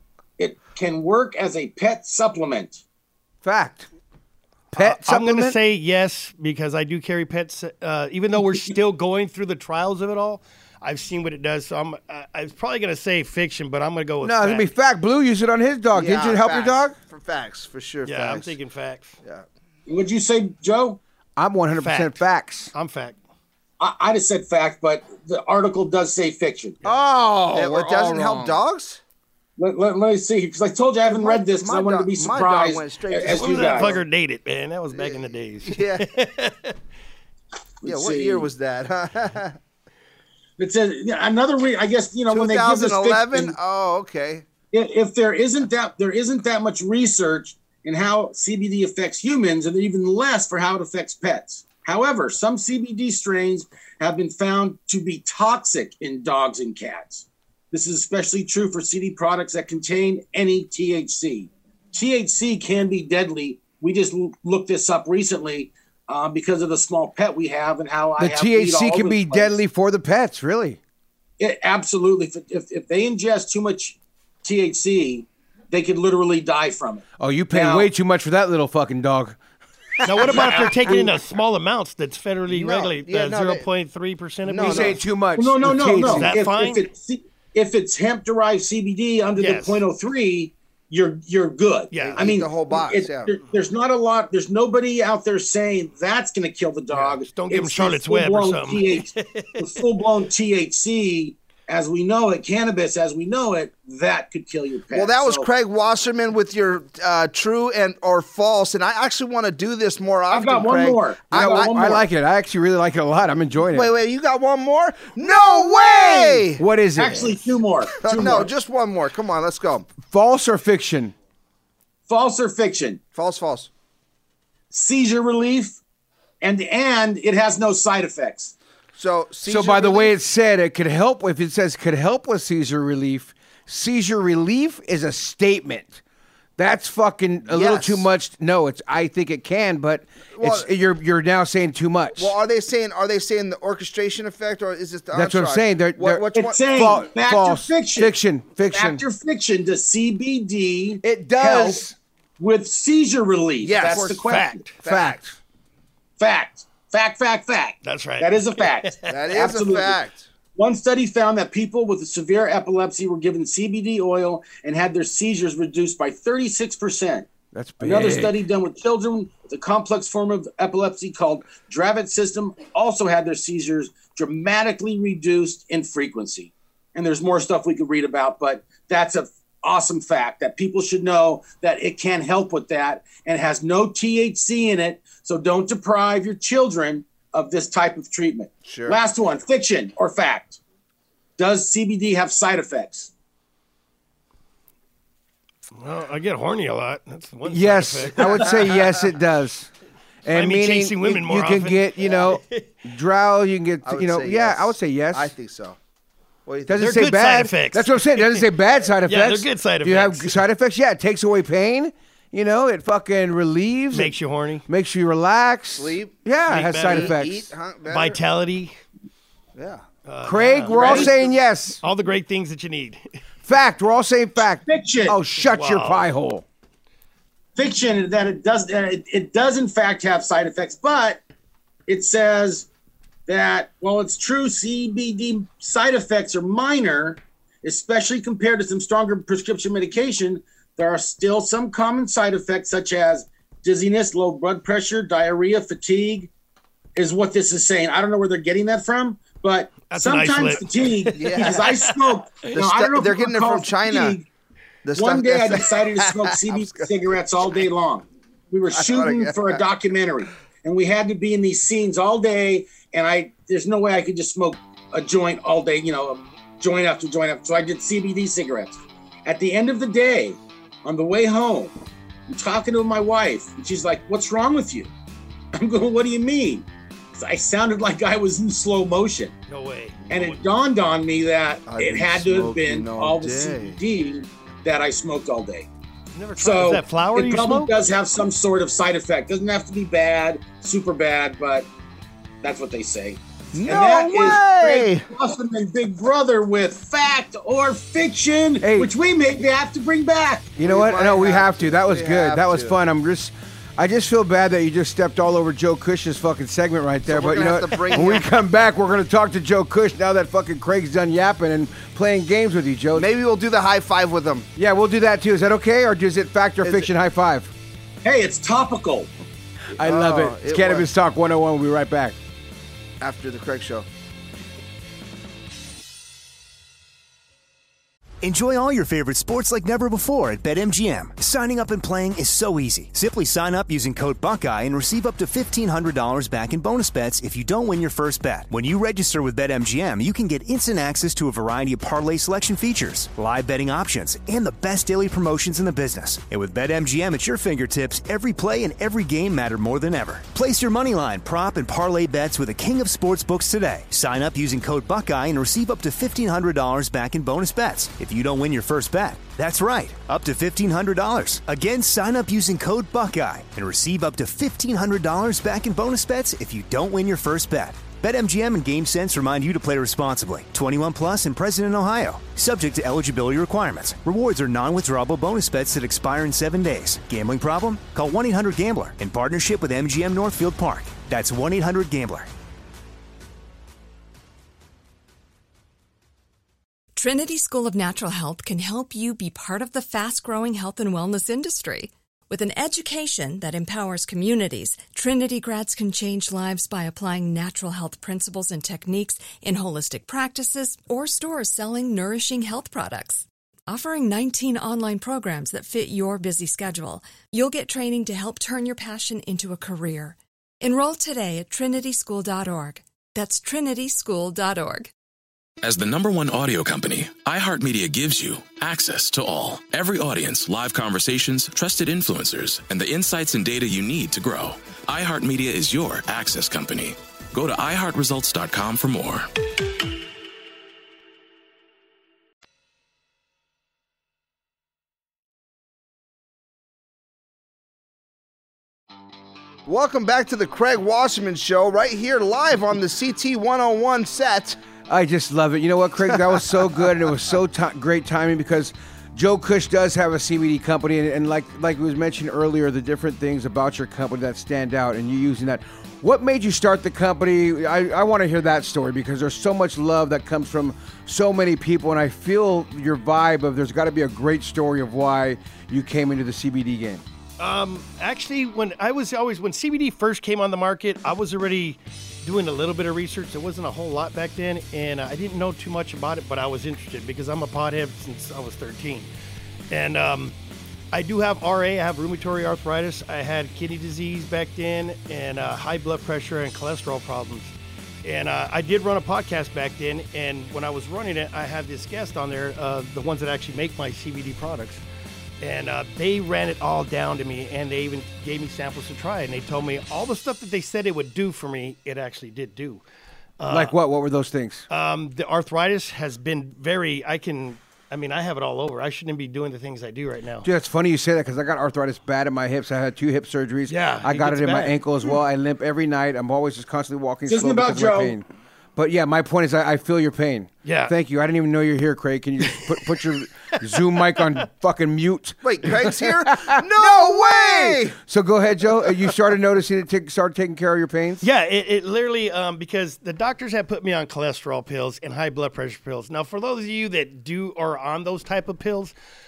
It can work as a pet supplement. fact. Pet supplement. I'm going to say yes because I do carry pets. Uh, even though we're still going through the trials of it all, I've seen what it does. So I'm. I, I was probably going to say fiction, but I'm going to go with. no, it's gonna be fact. fact. Blue used it on his dog. Did Yeah, you help facts. your dog? For facts, for sure. Yeah, facts. I'm thinking facts. Yeah. Would you say, Joe? I'm 100 percent Fact. facts. I'm fact. I, I'd have said fact, but the article does say fiction. Oh, Yeah, well, it doesn't help dogs. Let, let, let me see, because I told you I haven't My- read this because I wanted to dog- be my dog surprised went straight to as When you was that fucker dated, man? That was back in the days. Yeah. yeah. What see. year was that? It says another. Re- I guess you know when they give this 2011. fiction, Oh, okay. if, if there isn't that there isn't that much research in how CBD affects humans, and even less for how it affects pets. However, some CBD strains have been found to be toxic in dogs and cats. This is especially true for CD products that contain any THC. THC can be deadly. We just l- looked this up recently uh, because of the small pet we have and how I The all THC can be deadly for the pets, really. It, absolutely. If, if, if they ingest too much THC, they could literally die from it. Oh, you pay Now- way too much for that little fucking dog. Now, what about if they're taking in a small amounts that's federally No, regulated, yeah, uh, no, 0.3% of No, You say too much. No, no, no, no. Is that if, fine? If it's, if it's hemp derived CBD under Yes. the 0.03, you're you're good. Yeah. I mean the whole box, it- yeah. there- there's not a lot. There's nobody out there saying that's going to kill the dog. just don't give 'em It's the Charlotte's Web or full-blown something. TH the full blown THC, as we know it, cannabis as we know it, that could kill your pet. Well, that was So- Craig Wasserman with your uh, true and or false, and I actually want to do this more often. I've got one Craig. more. I, got I- one I more. like it. I actually really like it a lot. I'm enjoying it. wait, wait, you got one more? No way! What is it? Actually, two more. Uh, Two no, more. just one more. Come on, let's go. false or fiction? false or fiction. False, false. seizure relief, and and it has no side effects. So, so by the way it said, it could help. If it says could help with seizure relief, seizure relief is a statement. That's fucking a little too much. No, it's. I think it can, but Well- it's you're you're now saying too much. Well, are they saying are they saying the orchestration effect or is it the That's what I'm saying. They're- they're- which It's one- saying Fal- fact false. or fiction. Fiction. Fiction. Fact or fiction. Does CBD It does. help with seizure relief? Yes. That's the question. Fact. fact. Fact. Fact. Fact. Fact. Fact. That's right. That is a fact. that is Absolutely. a fact. One study found that people with severe epilepsy were given CBD oil and had their seizures reduced by 36%. That's big. Another study done with children with a complex form of epilepsy called Dravet system also had their seizures dramatically reduced in frequency. And there's more stuff we could read about, but that's an awesome fact that people should know that it can help with that and has no THC in it. So don't deprive your children of this type of treatment. Sure. Last one, fiction or fact. Does CBD have side effects? Well, I get horny a lot. That's one. side Yes, effect. I would say yes. It does. And Find me meaning chasing women you, more you can often. get you know drow. You can get you know yeah. yes. I would say yes. I think so. What do you think? Doesn't They're say good bad. side effects. That's what I'm saying. Doesn't say bad side effects. Yeah, they're good side effects. Do you have side effects? Yeah, it takes away pain. You know, it fucking relieves. Makes it you horny. makes you relax. Sleep? Yeah, Sleep it has better. side effects. Eat, huh, better? Vitality. Yeah. Uh, Craig, we're all Ready? saying yes. All the great things that you need. Fact. We're all saying fact. Fiction. Oh, shut your Wow. pie hole. fiction that it does that it, it does in fact have side effects, but it says that while it's true CBD side effects are minor, especially compared to some stronger prescription medication, there are still some common side effects such as dizziness, low blood pressure, diarrhea, fatigue, is what this is saying. I don't know where they're getting that from, but That's sometimes lip. fatigue Yeah. because I smoke. The now, I don't know if they're getting it from China. fatigue, The one day I decided to smoke CB cigarettes all day long. We were shooting for a documentary, and we had to be in these scenes all day. And I, there's no way I could just smoke a joint all day, you know, joint after joint after. So I did CBD cigarettes. At the end of the day, on the way home, I'm talking to my wife, and she's like, "What's wrong with you?" I'm going, "What do you mean? I sounded like I was in slow motion. No way. And it dawned on me that I've it had to have been all all the day. CBD that I smoked all day. Never tried. So Is that flower it you probably smoke? does have some sort of side effect. Doesn't have to be bad, super bad, but that's what they say. No and that is way! Craig Wasserman, Big Brother with fact or fiction, Hey. which we may have to bring back. You know We what? No, we have have to. to. That was We good. That was to. fun. I'm just, I just feel bad that you just stepped all over Joe Cush's fucking segment right there. we're but you know, what? when we come back, we're gonna talk to Joe Cush now that fucking Craig's done yapping and playing games with you, Joe. Maybe we'll do the high five with them. Yeah, we'll do that too. Is that okay, or is it fact or Is fiction? High five. Hey, it's topical. I love Oh, it. It's it Cannabis was. Talk 101. We'll be right back. After the Craig Show. Enjoy all your favorite sports like never before at BetMGM. Signing up and playing is so easy. Simply sign up using code Buckeye and receive up to $1,500 back in bonus bets if you don't win your first bet. When you register with BetMGM, you can get instant access to a variety of parlay selection features, live betting options, and the best daily promotions in the business. And with BetMGM at your fingertips, every play and every game matter more than ever. Place your moneyline, prop, and parlay bets with the king of sportsbooks today. Sign up using code Buckeye and receive up to $1,500 back in bonus bets if you don't win your first bet. That's right, up to $1,500. Again, sign up using code Buckeye and receive up to $1,500 back in bonus bets if you don't win your first bet. BetMGM and GameSense remind you to play responsibly. 21 plus and present in Ohio. Subject to eligibility requirements. Rewards are non-withdrawable bonus bets that expire in seven days. Gambling problem? Call 1-800-GAMBLER in partnership with MGM Northfield Park. That's 1-800-GAMBLER. Trinity School of Natural Health can help you be part of the fast growing health and wellness industry. With an education that empowers communities, Trinity grads can change lives by applying natural health principles and techniques in holistic practices or stores selling nourishing health products. Offering 19 online programs that fit your busy schedule, you'll get training to help turn your passion into a career. Enroll today at trinityschool.org. That's trinityschool.org. As the number one audio company, iHeartMedia gives you access to all. Every audience, live conversations, trusted influencers, and the insights and data you need to grow. iHeartMedia is your access company. Go to iHeartResults.com for more. Welcome back to the Craig Wasserman Show, right here live on the CT 101 set. I just love it. You know what, Craig? That was so good, and it was so ti great timing because Joe Cush does have a CBD company, and, and like like was mentioned earlier, the different things about your company that stand out, and you using that. What made you start the company? I, I want to hear that story because there's so much love that comes from so many people, and I feel your vibe of there's got to be a great story of why you came into the CBD game. Um, actually, when I was always when CBD first came on the market, I was already doing a little bit of research. There wasn't a whole lot back then, and I didn't know too much about it, but I was interested because I'm a pothead since I was 13, and um, I do have RA. I have rheumatoid arthritis. I had kidney disease back then, and uh, high blood pressure and cholesterol problems. And uh, I did run a podcast back then, and when I was running it, I had this guest on there, uh, the ones that actually make my CBD products and uh, they ran it all down to me and they even gave me samples to try and they told me all the stuff that they said it would do for me it actually did do uh, like what? What were those things? um, the arthritis has been very i can i mean i have it all over i shouldn't be doing the things i do right now Dude, it's funny you say that because I got arthritis bad in my hips. I had two hip surgeries. Yeah, I got it gets in my ankle as well. I limp every night. I'm always just constantly walking This isn't slow about because of my Joe. Pain. But yeah, my point is, I, I feel your pain. Yeah. Thank you. I didn't even know you're here, Craig. Can you just put put your Zoom mic on fucking mute? Wait, Craig's here? no way! So go ahead, Joe. Uh, You started noticing it. Take, started taking care of your pains. Yeah, it, it literally um, because the doctors have put me on cholesterol pills and high blood pressure pills. Now, for those of you that do are on those type of pills,